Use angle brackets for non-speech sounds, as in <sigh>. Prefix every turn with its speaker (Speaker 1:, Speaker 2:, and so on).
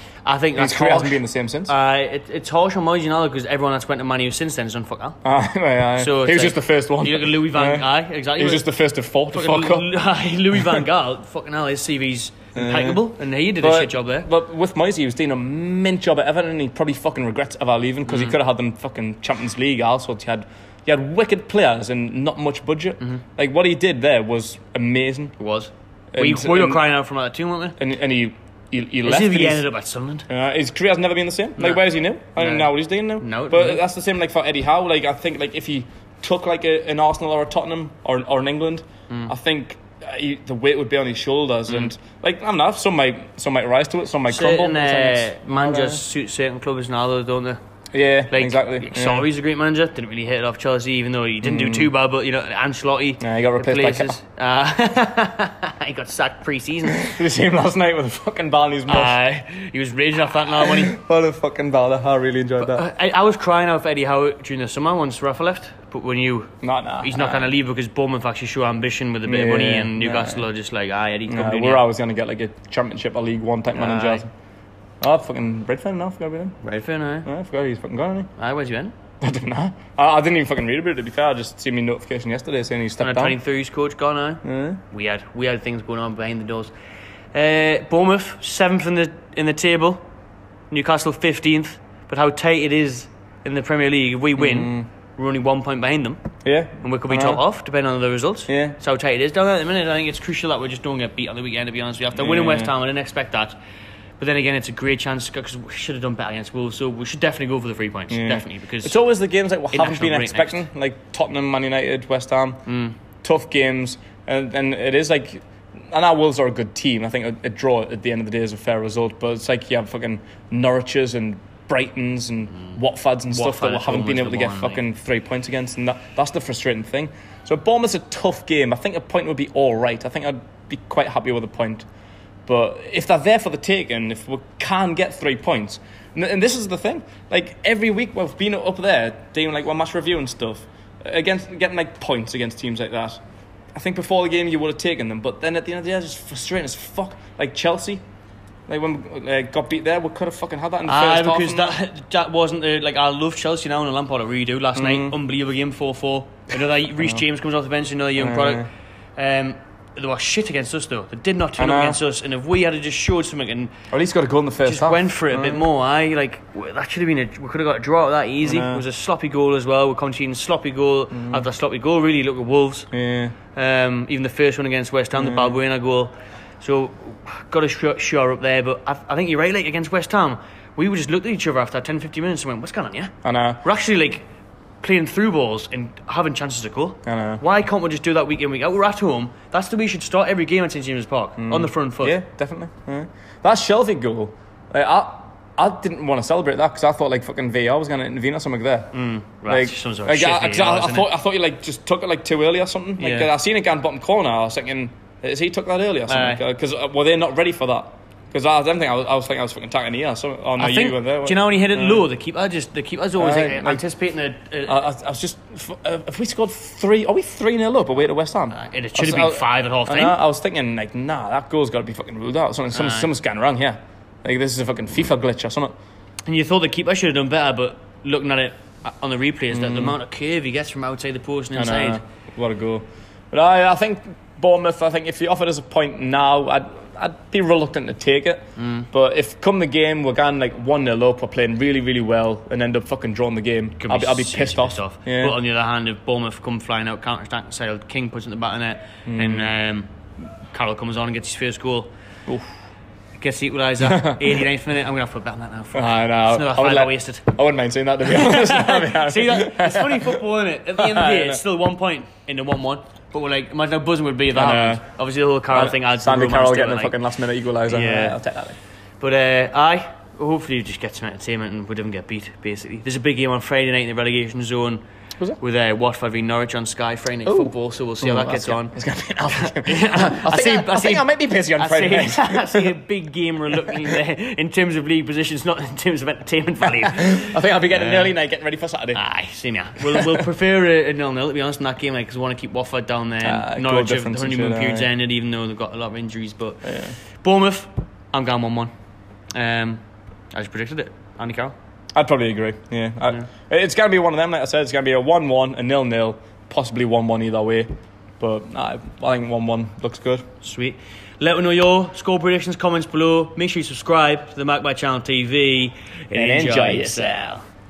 Speaker 1: I think
Speaker 2: His
Speaker 1: that's
Speaker 2: career hasn't
Speaker 1: harsh.
Speaker 2: been the same <laughs> since.
Speaker 1: Uh, it, it's harsh on Moyes now because everyone that's went to Manu since then has done fuck all.
Speaker 2: Aye, aye, aye.
Speaker 1: So
Speaker 2: he
Speaker 1: it's
Speaker 2: was just the
Speaker 1: like-
Speaker 2: first one.
Speaker 1: You look at Louis Van
Speaker 2: Aye.
Speaker 1: Aye, exactly.
Speaker 2: He was just the first to fall to
Speaker 1: Fucking
Speaker 2: fuck
Speaker 1: <laughs>
Speaker 2: up.
Speaker 1: Lu- Louis
Speaker 2: <laughs>
Speaker 1: Van Gaal, fucking hell, his CV's impeccable, and he did a shit job eh? there.
Speaker 2: But with Moisey, he was doing a mint job at Everton, and he probably fucking regrets ever leaving because
Speaker 1: Mm.
Speaker 2: he could have had them fucking Champions League. Also, he had he had wicked players and not much budget.
Speaker 1: Mm-hmm.
Speaker 2: Like what he did there was amazing,
Speaker 1: It was. We,
Speaker 2: And-
Speaker 1: we were
Speaker 2: and-
Speaker 1: crying out from that too, weren't
Speaker 2: and and he he, he
Speaker 1: we?
Speaker 2: left.
Speaker 1: As if
Speaker 2: and
Speaker 1: he
Speaker 2: he's-
Speaker 1: ended up at Sunderland.
Speaker 2: Uh, his career has never been the same. Like,
Speaker 1: No.
Speaker 2: where is he now? I don't
Speaker 1: No.
Speaker 2: know what he's doing now.
Speaker 1: No,
Speaker 2: but
Speaker 1: no.
Speaker 2: that's the same. Like for Eddie Howe, like I think like if he took like a, an Arsenal or a Tottenham or or an England,
Speaker 1: Hmm.
Speaker 2: I think uh, he, the weight would be on his shoulders. And like I don't know, some might some might rise to it, some might
Speaker 1: Certain
Speaker 2: crumble.
Speaker 1: uh,
Speaker 2: Some-
Speaker 1: managers suit certain clubs now, though, don't they?
Speaker 2: yeah,
Speaker 1: Like,
Speaker 2: exactly. Yeah. Mm.
Speaker 1: Sorry's a great manager. Didn't really hit it off Chelsea, even though he didn't do too bad. But you know, Ancelotti.
Speaker 2: Yeah, he got
Speaker 1: the
Speaker 2: replaced by
Speaker 1: places. Uh, <laughs> he got sacked pre-season.
Speaker 2: <laughs> Did you see him last night with a fucking ball in his mouth?
Speaker 1: Aye, he was raging off that now when Uh, he
Speaker 2: <laughs>
Speaker 1: uh,
Speaker 2: what a fucking ball! I really enjoyed that.
Speaker 1: I, I was crying out for Eddie Howe during the summer once Rafa left, but when you
Speaker 2: Nah, nah,
Speaker 1: he's not
Speaker 2: nah.
Speaker 1: going to leave because Bournemouth actually show ambition with a bit of
Speaker 2: Yeah,
Speaker 1: money, and
Speaker 2: nah.
Speaker 1: Newcastle are just like, ah, Eddie, come
Speaker 2: Nah,
Speaker 1: do
Speaker 2: we're
Speaker 1: it.
Speaker 2: always gonna get like a Championship or League One type
Speaker 1: Aye.
Speaker 2: manager. Oh, fucking Redfern now. I forgot everything.
Speaker 1: Redfern, aye,
Speaker 2: Yeah, I forgot he's fucking gone. Isn't he? <laughs>
Speaker 1: aye, where's he been?
Speaker 2: I don't know. I, I didn't even fucking read about it. To be fair, I just seen me notification yesterday saying he
Speaker 1: Under
Speaker 2: stepped
Speaker 1: twenty
Speaker 2: down.
Speaker 1: threes coach gone, aye.
Speaker 2: Yeah.
Speaker 1: Weird, weird things going on behind the doors. Uh, Bournemouth seventh in the in the table, Newcastle fifteenth. But how tight it is in the Premier League. If we win,
Speaker 2: Mm-hmm.
Speaker 1: we're only one point behind them,
Speaker 2: Yeah.
Speaker 1: and we could be
Speaker 2: Uh-huh.
Speaker 1: top off depending on the results.
Speaker 2: Yeah.
Speaker 1: So how tight it is down there at the minute. I think it's crucial that we just don't get beat on the weekend. To be honest, with you. after winning
Speaker 2: Yeah.
Speaker 1: West Ham, I didn't expect that. But then again, it's a great chance because we should have done better against Wolves. So we should definitely go for the three points.
Speaker 2: Yeah.
Speaker 1: Definitely because
Speaker 2: It's always the games that we haven't
Speaker 1: national
Speaker 2: been
Speaker 1: break Mm.
Speaker 2: expecting, like Tottenham, Man United, West Ham. Tough games, and and it is like. And our Wolves are a good team. I think a, a draw at the end of the day is a fair result, but it's like you have fucking Norwiches and Brightons and Watfords and stuff
Speaker 1: Mm. Watford
Speaker 2: that we
Speaker 1: at
Speaker 2: haven't
Speaker 1: home
Speaker 2: been
Speaker 1: is
Speaker 2: able
Speaker 1: the
Speaker 2: to get
Speaker 1: one, like-
Speaker 2: fucking three points against, and that, that's the frustrating thing. So Bournemouth's a tough game. I think a point would be all right. I think I'd be quite happy with a point. But if they're there for the taking, if we can get three points, and, and this is the thing, like every week we've been up there doing like one match review and stuff against getting like points against teams like that. I think before the game you would have taken them, but then at the end of the day, it's just frustrating as fuck. Like Chelsea, like when we uh, got beat there, we could have fucking had that in the
Speaker 1: Aye,
Speaker 2: first half.
Speaker 1: Ah, because
Speaker 2: and-
Speaker 1: that <laughs> that wasn't the like I love Chelsea now and Lampard I really do.
Speaker 2: Mm. <laughs>
Speaker 1: Last night, unbelievable game four four. Another Reece James comes off the bench, another young product. Um, they were shit against us though. They did not turn
Speaker 2: I
Speaker 1: up
Speaker 2: know.
Speaker 1: against us, and if we had just showed something and
Speaker 2: Or at least got a goal in the first
Speaker 1: just
Speaker 2: half.
Speaker 1: went for it a
Speaker 2: Mm.
Speaker 1: bit more, I like w- that should have been a we could have got a draw that easy.
Speaker 2: I know. Mm.
Speaker 1: It was a sloppy goal as well. We're conceding sloppy goal after sloppy goal. Really, look at Wolves.
Speaker 2: Yeah.
Speaker 1: Um, even the first one against West Ham, the
Speaker 2: Mm.
Speaker 1: Balbuena goal. So, got to shore, shore up there. But I, I think you're right, like, against West Ham, we would just looked at each other after 10, 15 minutes and went, what's going on here?
Speaker 2: I know.
Speaker 1: We're actually, like, playing through balls and having chances to goal.
Speaker 2: I know.
Speaker 1: Why can't we just do that week in, week out? We're at home. That's the way we should start every game at St. James's Park, on the front foot.
Speaker 2: Mm. Yeah, definitely. Yeah. That Shelby goal, like, I I didn't want to celebrate that because I thought like fucking VR was going to intervene or something there. Mm,
Speaker 1: Right, it's just some sort of shit
Speaker 2: I, 'cause I-
Speaker 1: VAR,
Speaker 2: I
Speaker 1: isn't
Speaker 2: thought I thought you like just took it like too early or something. Like,
Speaker 1: Yeah.
Speaker 2: 'cause I seen it down bottom corner. I was thinking, is he took that early or something? Uh,
Speaker 1: Aye.
Speaker 2: Because were they not ready for that? Because I don't think I was, I was thinking I was fucking tagging here. So, oh no,
Speaker 1: I think,
Speaker 2: you were there.
Speaker 1: do
Speaker 2: weren't
Speaker 1: you know when he hit it low, the keeper just, the keeper's always
Speaker 2: Aye,
Speaker 1: like,
Speaker 2: like-
Speaker 1: anticipating a, a-
Speaker 2: I, I, I was just. f- Uh, if we scored three, are we three nil up away to West Ham?
Speaker 1: and it
Speaker 2: I
Speaker 1: should have
Speaker 2: was-
Speaker 1: been
Speaker 2: I-
Speaker 1: five at half
Speaker 2: I,
Speaker 1: time.
Speaker 2: know, I was thinking like, nah, that goal's got to be fucking ruled out. Something, some,
Speaker 1: Aye.
Speaker 2: something's going wrong here. Like this is a fucking FIFA glitch or something.
Speaker 1: And you thought the keeper should have done better, but looking at it uh, on the replays, that the amount of curve he gets from outside the post and
Speaker 2: Mm. I know,
Speaker 1: inside.
Speaker 2: uh, what a goal! But I, I think Bournemouth. I think if you offered us a point now, I'd, I'd be reluctant to take it.
Speaker 1: Mm.
Speaker 2: But if come the game we're going like one 0 up, we're playing really, really well, and end up fucking drawing the game,
Speaker 1: Could
Speaker 2: I'll be, I'll be
Speaker 1: seriously
Speaker 2: pissed off. Yeah.
Speaker 1: But on the other hand, if Bournemouth come flying out, counter attack and sailed, King puts it in the back of net,
Speaker 2: Mm.
Speaker 1: and um, Carroll comes on and gets his first goal.
Speaker 2: Oof.
Speaker 1: Gets the
Speaker 2: <laughs>
Speaker 1: equaliser, 89th minute. I'm going to have to bet on that now. Fuck.
Speaker 2: I know.
Speaker 1: It's another
Speaker 2: I would
Speaker 1: five
Speaker 2: like-
Speaker 1: wasted.
Speaker 2: I wouldn't mind seeing that to
Speaker 1: <laughs>
Speaker 2: be honest. <laughs> I'll be honest.
Speaker 1: See, that, it's funny football, isn't it? At the end of the
Speaker 2: <laughs> I
Speaker 1: day,
Speaker 2: know.
Speaker 1: it's still one point in the 1 1. But we're like, imagine how buzzing would be if that
Speaker 2: I know.
Speaker 1: happened. Obviously, the whole Carroll thing adds to the
Speaker 2: Sandy
Speaker 1: romance
Speaker 2: Carroll
Speaker 1: to it,
Speaker 2: getting a
Speaker 1: like-
Speaker 2: fucking last minute equaliser.
Speaker 1: Yeah.
Speaker 2: I'll take that. then.
Speaker 1: But uh, aye, hopefully we just get some entertainment and we don't get beat. Basically, there's a big game on Friday night in the relegation zone
Speaker 2: Was there?
Speaker 1: with uh, Watford v Norwich on Sky Friday night
Speaker 2: Ooh.
Speaker 1: football. So we'll see how that gets
Speaker 2: That's good.
Speaker 1: on.
Speaker 2: It's going to be
Speaker 1: <laughs>
Speaker 2: an alpha game. I,
Speaker 1: I
Speaker 2: think
Speaker 1: see-
Speaker 2: I,
Speaker 1: I
Speaker 2: I think
Speaker 1: see-
Speaker 2: I might be busy on
Speaker 1: I
Speaker 2: Friday night. <laughs>
Speaker 1: see, <laughs> I see a big game reluctantly there in terms of league positions, not in terms of entertainment
Speaker 2: <laughs>
Speaker 1: value.
Speaker 2: I think I'll be getting an early night, getting ready for Saturday.
Speaker 1: Aye, see ya. We'll, we'll prefer a, a nil nil to be honest in that game, like because we want to keep Watford down there.
Speaker 2: Ah,
Speaker 1: and
Speaker 2: goal
Speaker 1: Norwich have the
Speaker 2: difference and
Speaker 1: honeymoon
Speaker 2: shit,
Speaker 1: period's
Speaker 2: aye.
Speaker 1: ended, even though they've got a lot of injuries. But
Speaker 2: Yeah.
Speaker 1: Bournemouth, I'm going one one. Um, I just predicted it. Andy Carroll.
Speaker 2: I'd probably agree. Yeah, I, it's going to be one of them. Like I said, it's going to be a one-one, a nil-nil, possibly one-one either way. But nah, I think one-one looks good.
Speaker 1: Sweet. Let me know your score predictions, comments below. Make sure you subscribe to the Magpie Channel TV
Speaker 2: And enjoy yourself.